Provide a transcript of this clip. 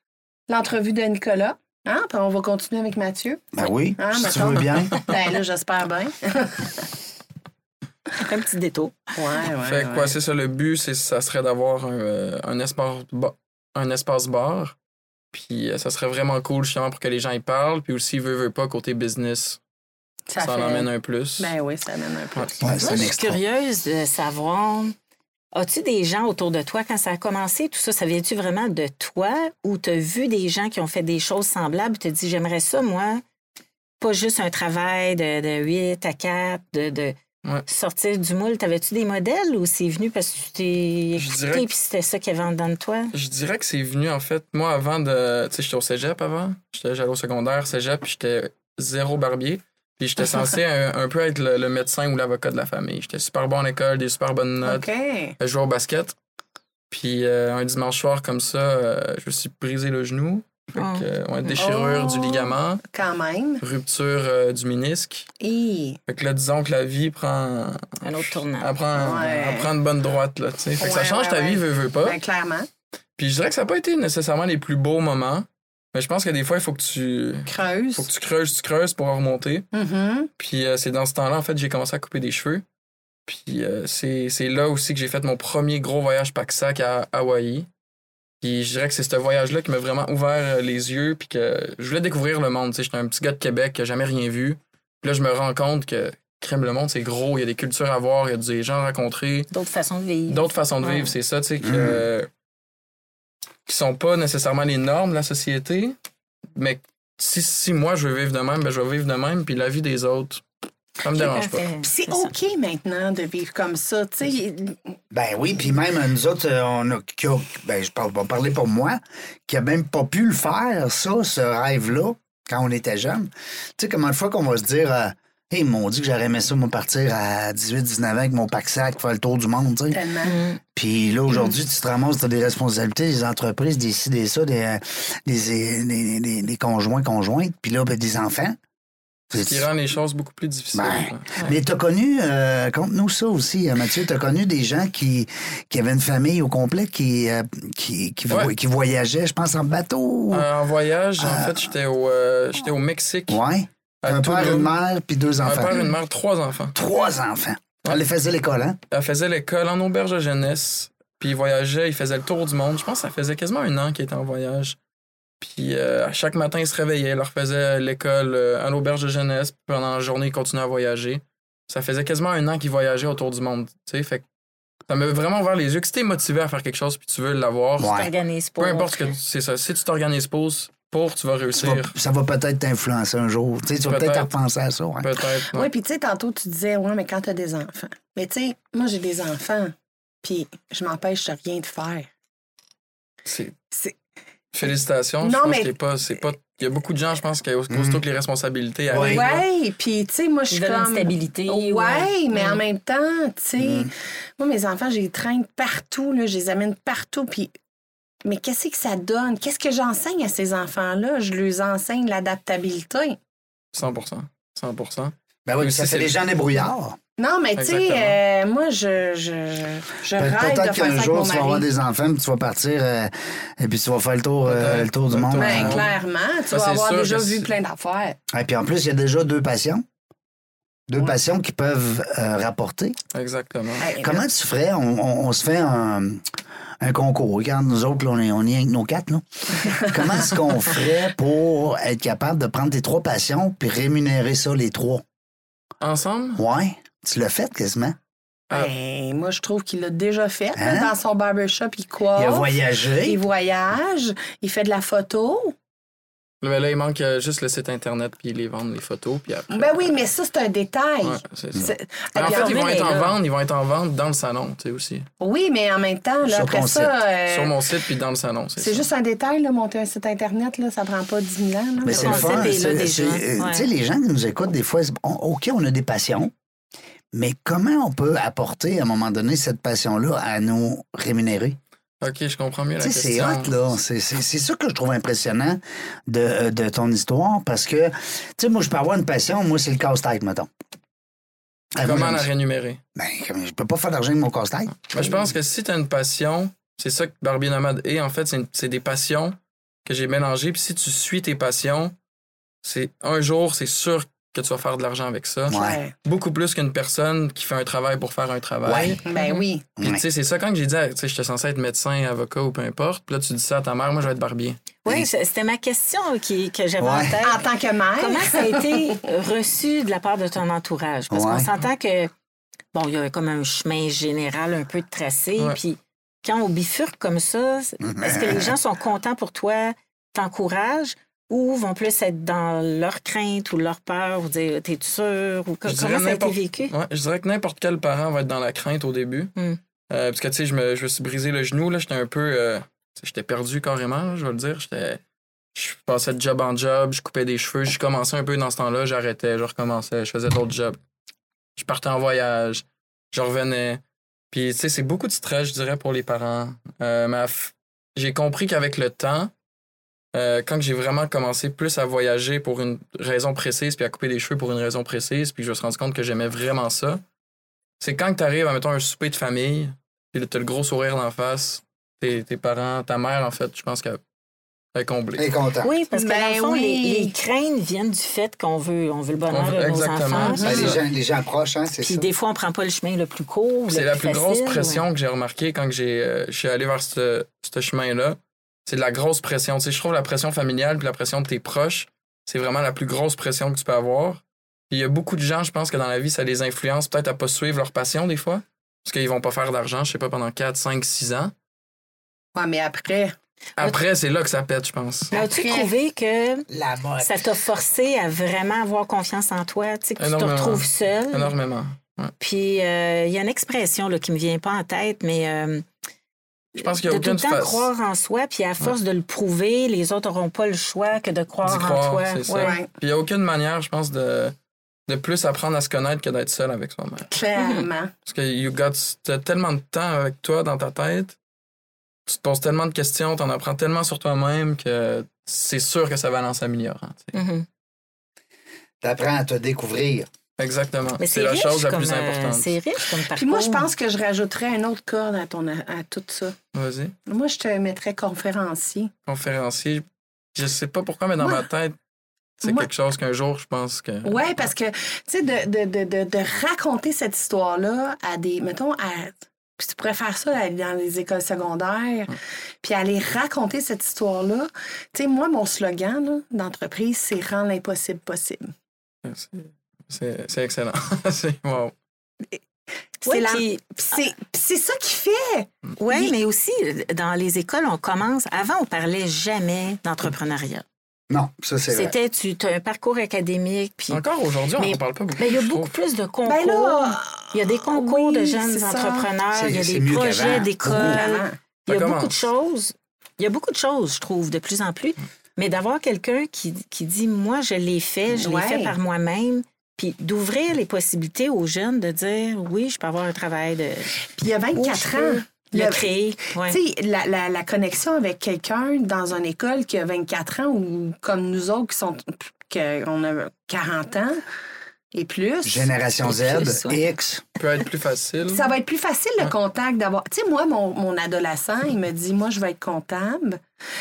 l'entrevue de Nicolas. Hein? Puis on va continuer avec Mathieu. Ben oui, Ah, si tu mettons. veux bien. Ben là, j'espère bien. Un petit détour. Ouais, ouais. Fait que quoi, c'est ça, le but, c'est, ça serait d'avoir un, euh, un espace, ba- un espace bar. Puis euh, ça serait vraiment cool, justement, pour que les gens y parlent. Puis aussi, veut, veut pas, côté business, ça, en amène un plus. Ben oui, ça amène un peu. Ouais. Ouais, c'est Moi, un je suis extra. curieuse de savoir, as-tu des gens autour de toi quand ça a commencé, tout ça, ça vient-tu vraiment de toi ou t'as vu des gens qui ont fait des choses semblables et t'as dit, j'aimerais ça, moi, pas juste un travail de, de 8 à 4, de, de Ouais. sortir du moule. T'avais-tu des modèles ou c'est venu parce que tu t'es Je écouté dirais- puis c'était ça qui avait en dedans de toi? Je dirais que c'est venu, en fait, moi, avant de. Tu sais, j'étais au cégep avant. J'étais j'allais au secondaire, cégep, puis j'étais zéro barbier. Puis j'étais censé un, un peu être le, le médecin ou l'avocat de la famille. J'étais super bon à l'école, des super bonnes notes. OK. Je jouais au basket. Puis euh, un dimanche soir, comme ça, euh, je me suis brisé le genou. Fait Oh. que, euh, ouais, déchirure Oh. du ligament, Quand même. rupture euh, du ménisque. Et... Fait que là, disons que la vie prend. Un autre tournant. Elle prend, Ouais. elle prend une bonne droite, là. tu sais. Fait que ça Ouais, change ouais, ta ouais. vie, veux, veux Ah. pas. Ben, clairement. Puis je dirais que ça n'a pas été nécessairement les plus beaux moments. Mais je pense que des fois, il faut que tu. Creuse. Faut que tu creuses, tu creuses pour en remonter. Mhm. Puis euh, c'est dans ce temps-là, en fait, j'ai commencé à couper des cheveux. Puis euh, c'est c'est là aussi que j'ai fait mon premier gros voyage pack-sac à Hawaï. Puis je dirais que c'est ce voyage-là qui m'a vraiment ouvert euh, les yeux. Puis que je voulais découvrir le monde. tu sais. J'étais un petit gars de Québec qui n'a jamais rien vu. Puis là, je me rends compte que, crème, le monde, c'est gros. Il y a des cultures à voir, il y a des gens à rencontrer D'autres façons de vivre. d'autres façons de Ouais. Mm-hmm. vivre, c'est ça, tu sais, que, euh, qui sont pas nécessairement les normes de la société, mais si, si moi je veux vivre de même, ben je vais vivre de même, puis la vie des autres, ça me dérange pas. Parfait. Puis c'est C'est ça. Mm-hmm. OK maintenant de vivre comme ça. Tu sais, Ben oui, puis même euh, nous autres, euh, on a, qui a- ben je parle, on parler pour moi, qui a même pas pu le faire, ça, ce rêve-là, quand on était jeune. Tu sais, comment de fois qu'on va se dire, euh, hey, mon Dieu, que j'aurais aimé ça, moi, partir à 18, 19 ans avec mon pack-sac, faire le tour du monde, Euh, tu sais. tellement. Puis mm-hmm. là, aujourd'hui, tu te ramasses, t'as des responsabilités, des entreprises, des ci, des ça, des, euh, des, des, des- des conjoints, conjointes, puis là, ben, des enfants. Ce qui rend les choses beaucoup plus difficiles. Ben, Ouais. mais t'as connu, euh, conte-nous ça aussi, euh, Mathieu, t'as connu des gens qui, qui avaient une famille au complet qui, euh, qui, qui, vo- Ouais. qui voyageaient, je pense, en bateau. Euh, en voyage, en fait, j'étais au, euh, j'étais au Mexique. ouais. à Un Tulum. père, une mère, puis deux Un enfants. père, une mère, trois enfants. Trois enfants. On les faisait à l'école, hein? Elle faisait l'école en auberge de jeunesse. Puis il voyageait, il faisait le tour du monde. Je pense que ça faisait quasiment un an qu'il était en voyage. Puis euh, à chaque matin, il se réveillait, il leur faisait l'école euh, à l'auberge de jeunesse. Puis pendant la journée, il continuait à voyager. Ça faisait quasiment un an qu'il voyageait autour du monde. Tu sais, fait que ça m'a vraiment ouvert les yeux. Que si t'es motivé à faire quelque chose puis tu veux l'avoir, Ouais. T'organises peu pour- importe ce que tu- c'est ça. Si tu t'organises pour, pour, tu vas Tu vas- réussir. ça va peut-être t'influencer un jour. Tu sais, tu vas peut-être Peut-être. repenser à ça. ouais. Peut-être. ouais. Oui, puis tu sais, tantôt, tu disais, ouais, mais quand t'as des enfants. Mais tu sais, moi, j'ai des enfants, puis je m'empêche de rien de faire. C'est- C'est- Félicitations. je Non, pense mais- qu'il est pas, c'est pas. Il y a beaucoup de gens, je pense, que Mm-hmm. aussitôt que les responsabilités Ouais. arrivent, là, Ouais, puis tu sais, moi, je Ils suis veulent comme... une stabilité. euh, Ouais, mais en Ouais. Mm. même temps, tu sais, moi, mes enfants, je les traîne partout, là, je les amène partout, puis... Mais qu'est-ce que ça donne? Qu'est-ce que j'enseigne à ces enfants-là? Je leur enseigne l'adaptabilité. 100%. 100%. Ben oui, Mais ça si fait c'est- des gens débrouillards. Non, mais tu sais, Exactement. euh, moi, je, je, je, je Pe- rêve de Ben, Peut-être faire ça qu'un avec jour, mon tu vas avoir mari. des enfants, puis tu vas partir, euh, et puis tu vas faire le tour, euh, Peut-être. le tour du Le monde. tour. Ben, euh, clairement, tu Ça, vas c'est avoir sûr déjà que vu c'est- plein d'affaires. Et puis en plus, il y a déjà deux passions. Deux passions qui peuvent euh, rapporter. Exactement. Hey, Comment tu ferais? On, on- on se fait un, un concours. Regarde, nous autres, là, on, est, on est avec nos quatre, là. Comment est-ce qu'on ferait pour être capable de prendre tes trois passions puis rémunérer ça, les trois? Ensemble? Ouais. Tu l'as fait quasiment. Ah. Ben, moi, je trouve qu'il l'a déjà fait. Hein? Dans son barbershop, il coiffe. Oh. Il a voyagé. Il voyage. Il fait de la photo. Mais là, il manque euh, juste le site internet, puis les vendre, les photos, puis après. Ben oui, mais ça, c'est un détail. Ouais, c'est ça. C'est- Mais en Puis on fait, ils vont est être en là. vente, ils vont être en vente dans le salon, tu sais, aussi. Oui, mais en même temps, là, Sur après ton ça, euh, Sur mon site, puis dans le salon, c'est c'est ça. juste un détail, là, monter un site Internet, là, ça prend pas 10 000 ans. là. Mais Le c'est le concept fun. est là c'est- déjà. c'est- euh, Ouais. Tu sais, les gens qui nous écoutent, des fois, ils se- on- OK, on a des passions, mais comment on peut apporter, à un moment donné, cette passion-là à nous rémunérer? OK, je comprends mieux la Tu sais, question. c'est hot, là. C'est- C'est c'est ça que je trouve impressionnant de, euh, de ton histoire, parce que, tu sais, moi, je peux avoir une passion, moi, c'est le casse-tête, mettons. Ah, moi, Comment j'aime la ça. rémunérer? Ben, comme- je peux pas faire d'argent avec mon casse-tête. Ben, je pense que si tu as une passion, c'est ça que Barbier Nomade est. En fait, c'est une- c'est des passions que j'ai mélangées. Puis si tu suis tes passions, c'est un jour, c'est sûr que tu vas faire de l'argent avec ça. Ouais. Beaucoup plus qu'une personne qui fait un travail pour faire un travail. Ouais. Ben oui. Ah, Puis, Ouais. tu sais, c'est ça quand j'ai dit, à- tu sais, j'étais censé être médecin, avocat ou peu importe. Puis là, tu dis ça à ta mère, moi, je vais être barbier. Oui, c'est- c'était ma question qui, que j'avais en Ouais. tête. En tant que mère, Comment ça a été reçu de la part de ton entourage? Parce qu'on Ouais. s'entend que, bon, il y a comme un chemin général un peu de tracé. Ouais. Mm-hmm. Puis quand on bifurque comme ça, est-ce que les gens sont contents pour toi, t'encouragent? Ou vont plus être dans leur crainte ou leur peur, ou dire T'es-tu sûr? Ou co- Je dirais comment ça a été n'importe- vécu? Ouais, je dirais que n'importe quel parent va être dans la crainte au début. Mm. Euh, parce que, tu sais, je me, je me suis brisé le genou, là, j'étais un peu. euh, tu sais, j'étais perdu carrément, je vais le dire. J'étais. Je passais de job en job, je coupais des cheveux, je commençais un peu dans ce temps-là, j'arrêtais, je recommençais, je faisais d'autres jobs. Je partais en voyage, je revenais. Puis, tu sais, c'est beaucoup de stress, je dirais, pour les parents. Euh, ma f- J'ai compris qu'avec le temps, euh, quand j'ai vraiment commencé plus à voyager pour une raison précise, puis à couper des cheveux pour une raison précise, puis je me suis rendu compte que j'aimais vraiment ça, c'est quand tu arrives à, mettons, un souper de famille, puis là, t'as le gros sourire d'en face, tes, tes parents, ta mère, en fait, je pense qu'elle est comblée. Et content. Oui, parce que dans Ben le fond, oui. les, les craintes viennent du fait qu'on veut, on veut le bonheur On veut- de nos exactement. enfants. Ben, Ben, les, ça. gens, les gens proches, hein, c'est Puis ça. des fois, on prend pas le chemin le plus court. C'est le la plus grosse facile, pression ouais. que j'ai remarquée quand que j'ai, euh, je suis allé vers ce, ce chemin-là. C'est de la grosse pression. Tu sais, je trouve la pression familiale puis la pression de tes proches, c'est vraiment la plus grosse pression que tu peux avoir. Puis Il y a beaucoup de gens, je pense que dans la vie, ça les influence peut-être à pas suivre leur passion des fois. Parce qu'ils vont pas faire d'argent, je sais pas, pendant 4, 5, 6 ans. ouais, mais après, Après, c'est là que ça pète, je pense. Mais As-tu Après- trouvé que La mode. Ça t'a forcé à vraiment avoir confiance en toi, tu sais, que tu te Énormément. retrouves seul. Énormément. Ouais. Puis euh, il y a une expression là, qui me vient pas en tête, mais euh, Je pense qu'il y a de tout aucune le temps face. croire en soi, puis à force de le prouver, les autres n'auront pas le choix que de croire, D'y croire, en toi. c'est ça. Ouais. ouais, Puis il y a aucune manière, je pense, de, de plus apprendre à se connaître que d'être seul avec soi-même. clairement. Parce que you got, t'as tellement de temps avec toi dans ta tête, tu te poses tellement de questions, t'en apprends tellement sur toi-même que c'est sûr que ça va en s'améliorant. tu Mhm. T'apprends à te découvrir. sais. Exactement. Mais C'est la riche chose la comme, plus euh, importante. C'est riche comme parcours. Puis moi, je pense que je rajouterais une autre corde à, ton, à tout ça. Vas-y. Moi, je te mettrais conférencier. Conférencier. Je sais pas pourquoi, mais dans Moi- ma tête, c'est Moi- quelque chose qu'un jour, je pense que. Oui, parce que, tu sais, de, de, de, de, de raconter cette histoire-là à des. Mettons, à. Puis tu pourrais faire ça là, dans les écoles secondaires, puis aller raconter cette histoire-là. Tu sais, moi, mon slogan là, d'entreprise, c'est rendre l'impossible possible. c'est- C'est c'est excellent. c'est wow. Puis Ouais, c'est la- puis- puis c'est- puis c'est ça qui fait. ouais, Il- mais aussi, euh, dans les écoles, on commence. Avant, on parlait jamais d'entrepreneuriat. Non, ça, c'est vrai. C'était, tu as un parcours académique, puis. Encore aujourd'hui, on Mais- en parle pas beaucoup. Ben, il y a je beaucoup trouve. plus de concours. Ben là, Il y a des concours oui, de c'est jeunes ça. entrepreneurs, C'est- il y a c'est des mieux projets qu'avant. euh, d'école. Il y a beaucoup Ça de commence. choses. Il y a beaucoup de choses, je trouve, de plus en plus. Mais d'avoir quelqu'un qui, qui dit Moi, je l'ai fait, je Ouais. l'ai fait par moi-même, puis d'ouvrir les possibilités aux jeunes de dire Oui, je peux avoir un travail de. Puis il y a 24 Oh, je ans. peux le- le créer. Ouais. Tu sais, la, la- la connexion avec quelqu'un dans une école qui a 24 ans ou comme nous autres qui sont qu'on a 40 ans et plus. Génération C'est Z, plus, ouais. X. peut être plus facile. Ça va être plus facile le contact d'avoir. Tu sais, moi, mon, mon adolescent, il me dit Moi, je vais être comptable.